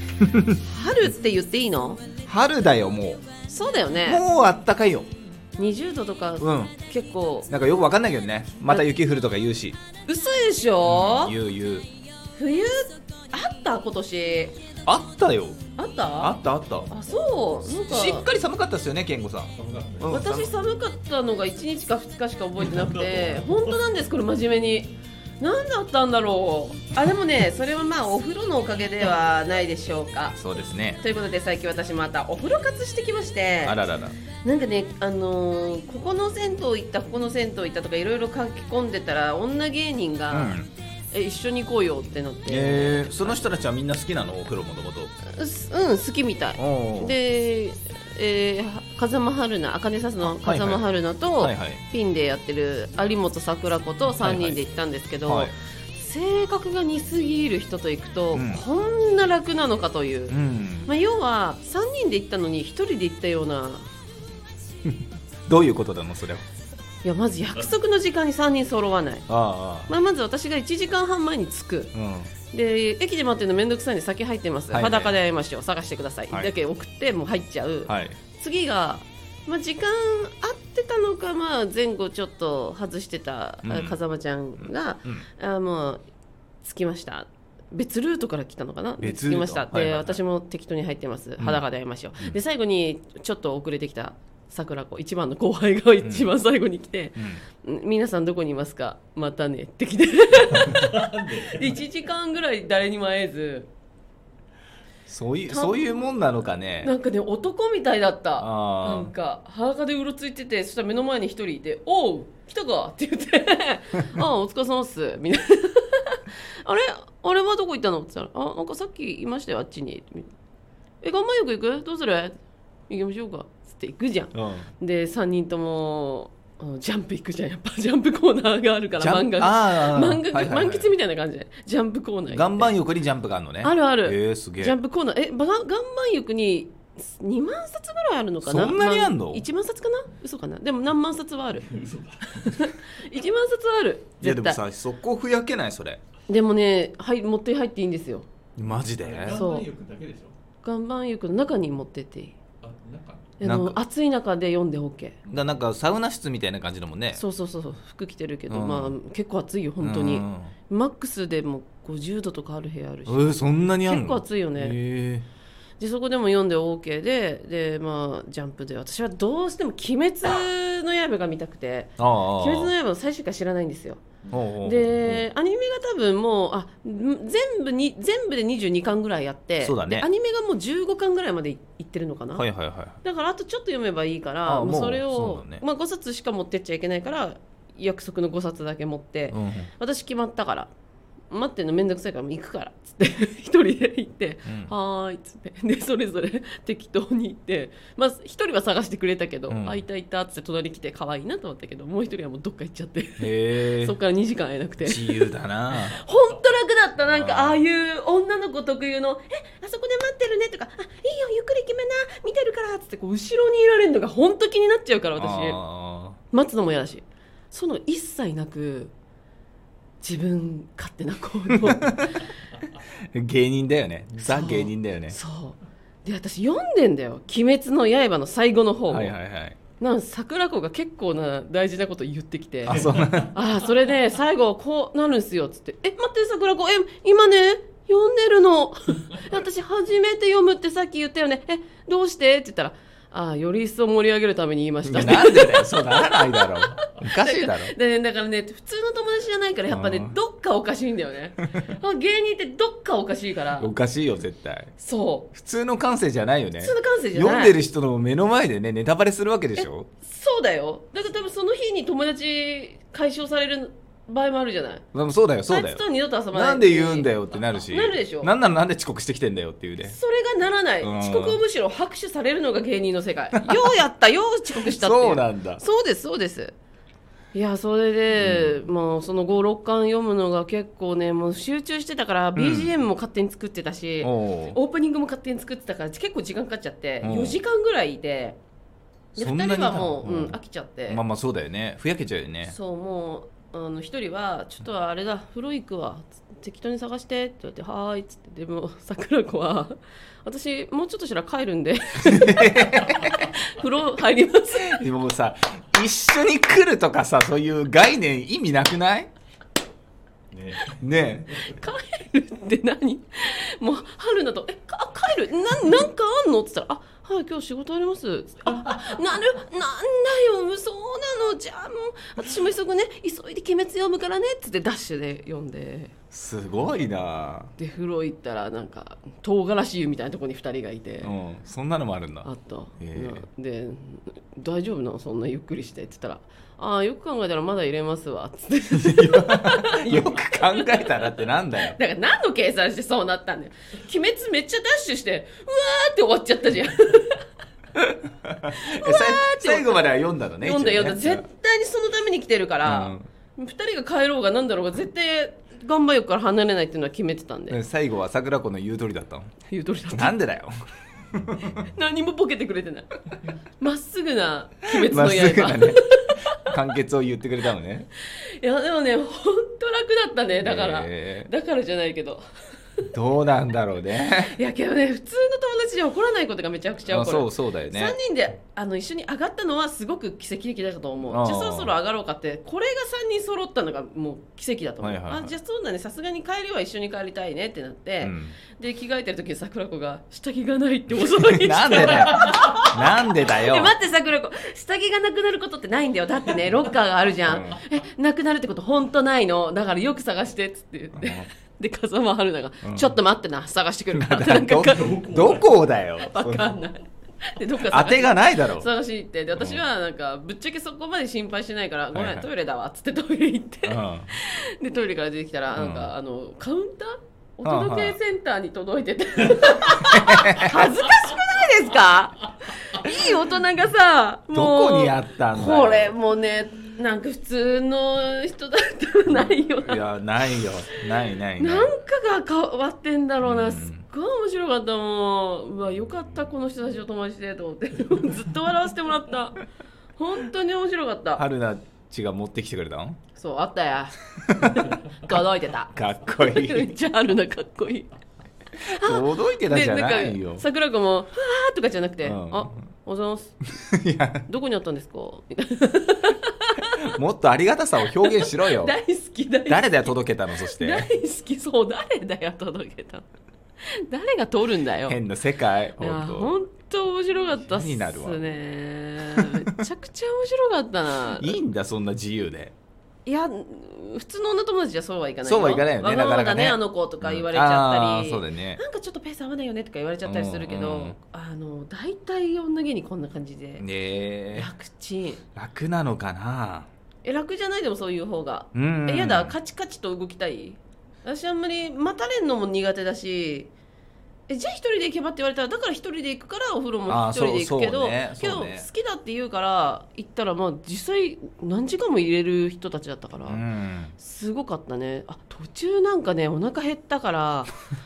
春って言っていいの春だよもそうだようねもうあったかいよ20度とかうん結構なんかよくわかんないけどねまた雪降るとか言うし嘘でしょ言う言う冬あった今年あったよあったあったあったあそうなんかしっかり寒かったですよね健吾さんうん私寒寒かったのが1日か2日しか覚えてなくて本当なんですこれ真面目に何だったんだろうあでもねそれはまあお風呂のおかげではないでしょうかそうですねということで最近私またお風呂活してきましてあらららなんかねあのーここの銭湯行ったここの銭湯行ったとかいろいろ書き込んでたら女芸人うが、んえ一緒に行こうよってなって、えーその人たちはみんな好きなのお風呂もともとうすうん好きみたいおーで、えー、風間春菜茜さすの風間春菜と、はいはいピンでやってる有本桜子と3人で行ったんですけど、はい性格が似すぎる人と行くと、うんこんな楽なのかという、うんまあ、要は3人で行ったのに1人で行ったようなどういうことなのそれはいやまず約束の時間に3人揃わない、ああまあ、まず私が1時間半前に着くああうんで駅で待ってるの面倒くさいんで先入ってます、はいはい裸で会いましょう探してください、はいだけ送ってもう入っちゃう、はい次が、まあ、時間合ってたのか、まあ、前後ちょっと外してた、あうん風間ちゃんが、うんあもう着きました別ルートから来たのかな着別ルートきましたで、はいはいはい私も適当に入ってますん裸で会いましょう、うんで最後にちょっと遅れてきた桜子一番の後輩が一番最後に来てうん「ん皆さんどこにいますかまたね」って来て で1時間ぐらい誰にも会えずそういうたそういうもんなのかねなんかね男みたいだったなあんか裸でうろついててそしたら目の前に一人いて「おう来たか」って言 って「ああお疲れ様っす」みたいな 「あれあれはどこ行ったの?」って言ったら「あなんかさっきいましたよあっちに」え岩盤浴行くどうする行きましょうか」つって行くじゃんあ、で3人ともあのジャンプ行くじゃんやっぱジャンプコーナーがあるからジャ漫ン画があ漫画あが、はいはいはい満喫みたいな感じでジャンプコーナー行って岩盤浴にジャンプがあるのねあるあるえー、すげえジャンプコーナーえば岩盤浴に2万冊ぐらいあるのかなそんなにあんのま1万冊かな嘘かなでも何万冊 はある 1万冊はあるいや絶でも対さそこふやけないそれでもね、はい、持って入っていいんですよマジでそう岩盤浴だけでしょ岩盤浴の中に持ってっていいあ中あのなんか暑い中で読んで OK だなんかサウナ室みたいな感じだもんねそうそうそうそう服着てるけど、うんまあ結構暑いよ本当にうんマックスでも50度とかある部屋あるしえー、そんなにあるの結構暑いよねえでそこでも読んで OK ででまあジャンプで私はどうしても「鬼滅の刃」が見たくてー、ああ「鬼滅の刃」の最終回知らないんですよおうおうでアニメが多分もうあん全部に全部で22巻ぐらいやってそうだねでアニメがもう15巻ぐらいまでいいってるのかな、はいはいはいだからあとちょっと読めばいいからあもうもうそれをそうだねまあ、5冊しか持ってっちゃいけないから約束の5冊だけ持って、うんうん私決まったから待ってるの面倒くさいからもう行くからっつって 一人で行って「はーい」っつってでそれぞれ 適当に行ってまあ一人は探してくれたけど「うんあいたいた」っつって隣来て可愛いなと思ったけどもう一人はもうどっか行っちゃってへえそっから2時間会えなくて自由だな本当楽だったなんかあーああいう女の子特有の「えあそこで待ってるね」とか「あいいよゆっくり決めな見てるから」っつってこう後ろにいられるのが本当気になっちゃうから 私あ待つのも嫌だしその一切なく自分勝手な行 動ー芸人だよねザそう芸人だよねそうで私読んでんだよ「鬼滅の刃」の最後の方も、はいはいはいなん桜子が結構な大事なこと言ってきてあそうなああそれで最後こうなるんすよっつって「え待って桜子え今ね読んでるの 私初めて読むってさっき言ったよねえどうして?」って言ったら「ああより一層盛り上げるために言いましいた」やなんでだよそうならないだろうおかしいだろ でだからね普通の友達じゃないからやっぱうねんどっかおかしいんだよ ねあ芸人ってどっかおかしいからおかしいよ絶対そう普通の感性じゃないよね普通の感性じゃない読んでる人の目の前でねネタバレするわけでしょそうだよだから多分その日に友達解消される場合もあるじゃないでもそうだよそうあだいよつとは二度と遊ばないなんで言うんだよってなるしなるでしょなんなのなんで遅刻してきてんだよっていうねそれがならないうん遅刻をむしろ拍手さ れるのが芸人の世界ようやったよう遅刻したっていうそうなんだそうですそうですいやそれで、もうその56巻読むのが結構ねもう集中してたから、BGM も勝手に作ってたしおうオープニングも勝手に作ってたから結構時間かかっちゃってうん4時間ぐらいででそんなに2人はもう、ううんん、飽きちゃって、まあまあそうだよねふやけちゃうよねそうもうあの1人は「ちょっとあれだ風呂行くわつって適当に探して」って言われて「はーい」っつってでも桜子は 「私もうちょっとしたら帰るんで 風呂入ります」でもさ一緒に来るとかさそういう概念意味なくないねね帰るって何 もう春だと「えか帰るななんかあんの?」っつったら「あはい今日仕事あります」つってあ あなるなんだよそうなのじゃあもう私も急ぐね急いで鬼滅読むからね」っつってダッシュで読んですごいなで風呂行ったらなんか唐辛子湯みたいなとこに2人がいて、うんそんなのもあるんだあった、えうんで「大丈夫なのそんなゆっくりして」って言ったら「ああよく考えたらまだ入れますわ」つって よく考えたらってなんだよだから何の計算してそうなったんだよ鬼滅めっちゃダッシュしてうわーって終わっちゃったじゃんえさい最後までは読んだのね読んだ一応読んねだ絶対にそのために来てるから、二2人が帰ろうが何だろうが絶対岩盤浴から離れないっていうのは決めてたんで、うん最後は桜子の言う通り だったの言う通りだったなんでだよ何もボケてくれてないまっすぐな鬼滅まのっすぐ刃、 なね完結を言ってくれたのねいやでもねほんと楽だったねだから、えだからじゃないけどーどうなんだろ うねいやけどね普通の友達じゃ怒らないことがめちゃくちゃあ怒るそうそうだよ3 ね人であの一緒に上がったのはすごく奇跡的だと思あうーじゃあそろそろ上がろうかってこれが3人揃ったのがもう奇跡だと思う、はいはいはいあじゃあそうだねさすがに帰りは一緒に帰りたいねってなって、うんで着替えてる時に桜子が下着がないって恐ろしい なんでだよ なんでだよえ待って桜子下着がなくなることってないんだよだってねロッカーがあるじゃん、うんえなくなるってこと本当ないのだからよく探してっつって言って、で風間春菜が、うんちょっと待ってな探してくるから」って ななんんかかどかどこだよわかんないでどっか当探してがないだろ探しに行ってで私はなんかぶっちゃけそこまで心配してないから「ごめんトイレだわ」っつってトイレ行って、うん でトイレから出てきたらうんなんか、あのカウンターお届けセンターに届い てて恥ずかしくないですか いい大人がさどもうこにあったんだよこれもうねなんか普通の人だったらないよないやないよないないなないんかが変わってんだろうな、うんすっごい面白かったもんうわよかったこの人たちを友達でと思って ずっと笑わせてもらった本当に面白かった春菜ちが持ってきてくれたのそうあったや 届いて たかっこいめい っちゃあるなかっこいい届いてたじゃないよ桜子も「わー」とかじゃなくて「うんあおはようございますいやどこにあったんですか?」みたいもっとありがたさを表現し ろなよ 大好き大好き 誰だよ届けたのそし大て好きそう誰だよ届けたの誰が取るんだよ変な世界いや本本当面白かったっす気ねになるわめちゃくちゃ面白かったな当いいんだそんな自由でいや普通の女友達じゃそうはいかないそうはいかないよねわがままなかなかだねねあの子とか言われちゃったうんあーり、そうだよねなんかちょっとペース合わないよねとか言われちゃったりするけど、うんうんあの大体女芸人こんな感じで、ねえ楽ちん楽なのかなえ楽じゃないでもそういう方が、うんえやだカチカチと動きたい私あんまり待たれんのも苦手だしえじゃあ一人で行けばって言われたらだから一人で行くからお風呂もあー一人で行くけど、そうそうねけどそう好ねきだって言うから行ったらまあ実際何時間も入れる人たちだったから、うんすごかったねあ途中なんかねお腹減ったから